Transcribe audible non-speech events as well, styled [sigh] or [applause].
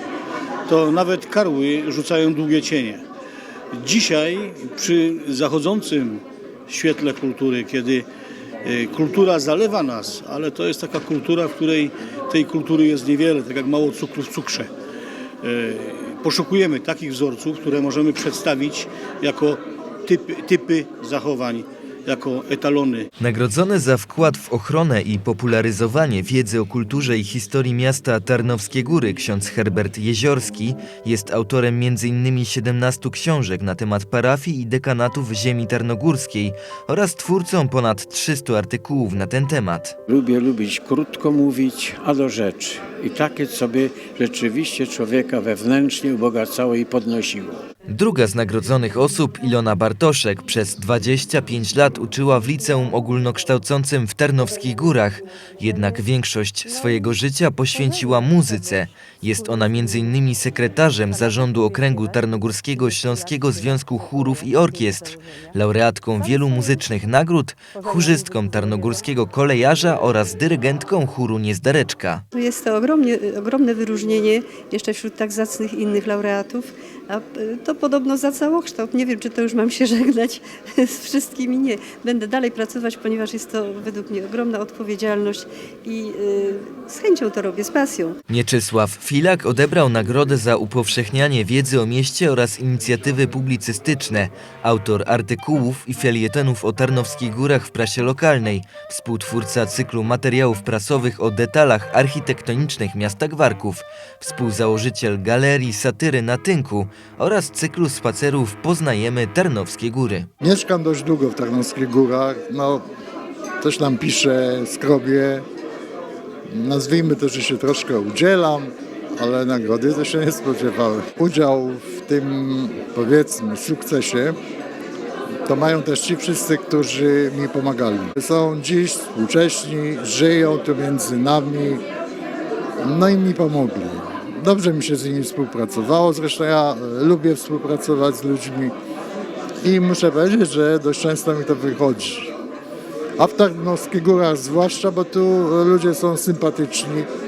to nawet karły rzucają długie cienie. Dzisiaj przy zachodzącym świetle kultury, kiedy kultura zalewa nas, ale to jest taka kultura, w której tej kultury jest niewiele, tak jak mało cukru w cukrze. E, Poszukujemy takich wzorców, które możemy przedstawić jako typy, typy zachowań, jako etalony Nagrodzony za wkład w ochronę i popularyzowanie wiedzy o kulturze i historii miasta Tarnowskie Góry ksiądz Herbert Jeziorski jest autorem m.in. 17 książek na temat parafii i dekanatów ziemi tarnogórskiej oraz twórcą ponad 300 artykułów na ten temat. Lubię lubić krótko mówić, a do rzeczy. I takie, co by rzeczywiście człowieka wewnętrznie ubogacało i podnosiło. Druga z nagrodzonych osób, Ilona Bartoszek, przez 25 lat uczyła w liceum ogólnokształcącym w Tarnowskich Górach. Jednak większość swojego życia poświęciła muzyce. Jest ona m.in. sekretarzem zarządu okręgu tarnogórskiego Śląskiego Związku Chórów i Orkiestr, laureatką wielu muzycznych nagród, chórzystką tarnogórskiego kolejarza oraz dyrygentką chóru Niezdareczka. Jest to ogromnie, ogromne wyróżnienie jeszcze wśród tak zacnych innych laureatów, a y, to podobno za całokształt. Nie wiem, czy to już mam się [laughs] żegnać z wszystkimi. Nie. Będę dalej pracować, ponieważ jest to według mnie ogromna odpowiedzialność i y, z chęcią to robię, z pasją. Mieczysław Filak odebrał nagrodę za upowszechnianie wiedzy o mieście oraz inicjatywy publicystyczne. Autor artykułów i felietonów o Tarnowskich Górach w prasie lokalnej, współtwórca cyklu materiałów prasowych o detalach architektonicznych miasta Gwarków, współzałożyciel galerii satyry na Tynku oraz cyklu spacerów Poznajemy Tarnowskie Góry. Mieszkam dość długo w Tarnowskich Górach. No, coś tam piszę, skrobię. Nazwijmy to, że się troszkę udzielam, ale nagrody to się nie spodziewałem. Udział w tym, powiedzmy, sukcesie to mają też ci wszyscy, którzy mi pomagali. Są dziś współcześni, żyją tu między nami, no i mi pomogli. Dobrze mi się z nimi współpracowało, zresztą ja e, lubię współpracować z ludźmi i muszę powiedzieć, że dość często mi to wychodzi. A w Tarnowskich Górach zwłaszcza, bo tu ludzie są sympatyczni.